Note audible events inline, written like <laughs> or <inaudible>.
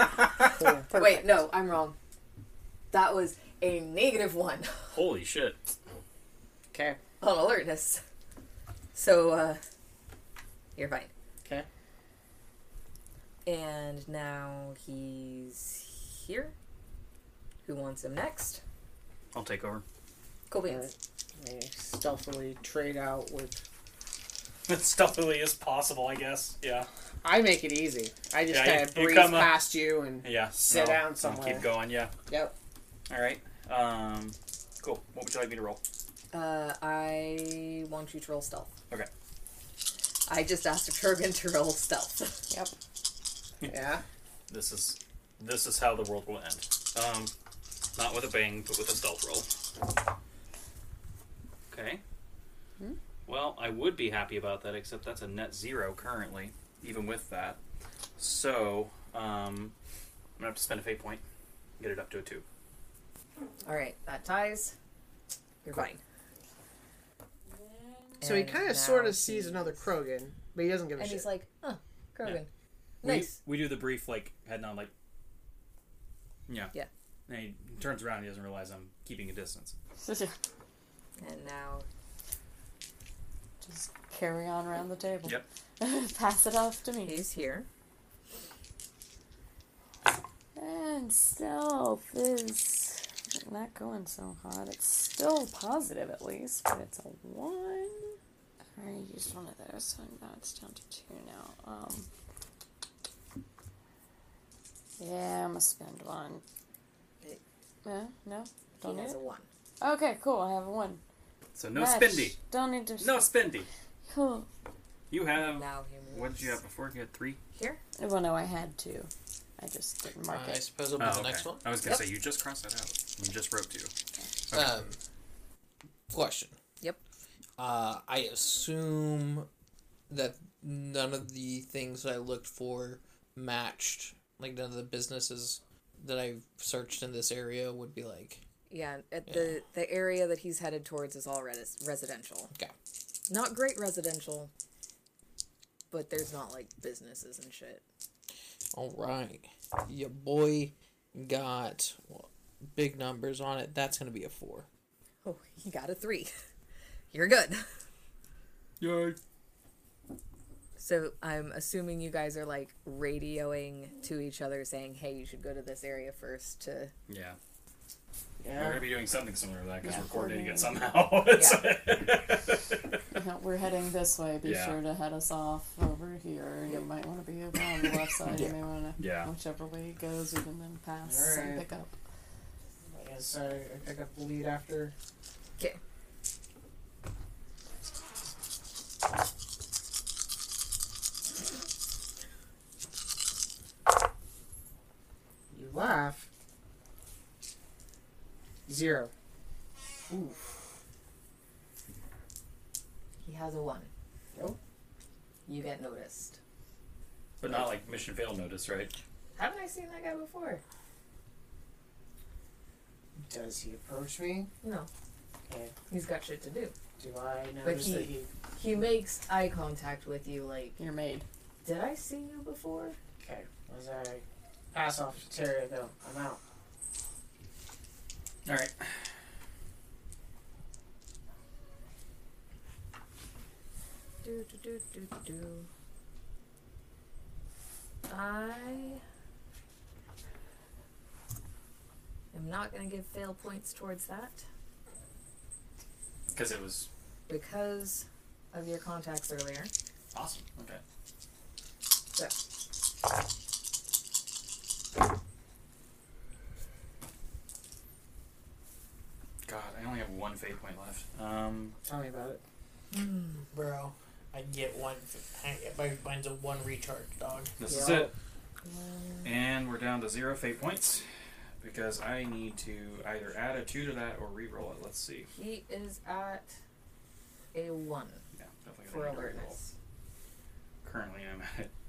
Wait, no, Oh, I'm <laughs> wrong. That was a negative one <laughs> Holy shit. Okay. on alertness. So, uh, you're fine. Okay. And now he's here. Who wants him next? I'll take over. Cool beans. I stealthily trade out with. As stealthily as possible, I guess. Yeah. I make it easy. I just Yeah, kind you- of you breeze come up- past you and Yeah. sit no, down no, somewhere. Keep going, yeah. <laughs> Yep. Alright. Um, cool. What would you like me to roll? Uh, I want you to roll stealth. Okay. I just asked Trogan to roll stealth. <laughs> Yep. Yeah. This is this is how the world will end. Um, not with a bang, but with a stealth roll. Okay. Hmm? Well, I would be happy about that, except that's a net zero currently, even with that. So um, I'm gonna have to spend a fate point, get it up to a two. All right, that ties. You're fine. So he And kind now of sort of he's- sees another Krogan, but he doesn't give a And shit. he's like, huh, Krogan. We- Nice. We, do the brief like head nod, like. Yeah. Yeah. And he turns around. and He doesn't realize I'm keeping a distance. And now Just carry on around the table. Yep. <laughs> Pass it off to me. he's here. And stealth is not going so hot. It's still positive at least, but it's a one. I already used one of those, so now it's down to two now. Um, yeah, I'm gonna spend one. Yeah, no, don't he need has it. a one. Okay, cool. I have a one. So no Nice. spendy. Don't need to. No spendy. Cool. You have. Now he moves. What did Oh. you have before? You had three. Here. Well, no, I had two. I just didn't mark I it. suppose it'll be the Oh, okay. next one. I was gonna Yep. say you just crossed that out. You just wrote two. Um, question. Yep. Uh, I assume that none of the things that I looked for matched. Like none of the businesses that I searched in this area would be like. Yeah, at the the area that he's headed towards is all res- residential. Okay. Not great residential, but there's not like businesses and shit. All right, your boy got well, big numbers on it. That's gonna be a four. Oh, he got a three. <laughs> You're good. Yay. So I'm assuming you guys are like radioing to each other saying, hey, you should go to this area first to. Yeah. We're yeah. gonna be doing something similar to that because Yeah, we're coordinating it coordinating. somehow. <laughs> Yeah, <laughs> we're heading this way. Be Yeah. sure to head us off over here. You might want to be over on the left side. You may want to, Yeah. whichever way it goes, we can then pass and Alright. pick up. I guess I, I pick up the lead after. Okay. You laugh. Zero. He has a one. Nope. You get noticed. but not like mission fail notice, right? Haven't I seen that guy before? Does he approach me? No. Okay. He's got shit to do. Do I But notice that he, he? he makes eye contact with you like. You're made. Did I see you before? Okay. Was I pass off to Terry? No, I'm out. All right. Do, do, do, do, do, do. I am not going to give fail points towards that Because it was because of your contacts earlier. awesome. Okay. So. God, I only have one fate point left. Um, Tell me about it. Hmm. Bro, I get one. I get my mine's a one recharge dog. this is it. And we're down to zero fate points because I need to either add a two to that or re-roll it. Let's see. He is at a 1 Yeah, definitely for gonna need to re-roll. alertness. Currently, I'm at it.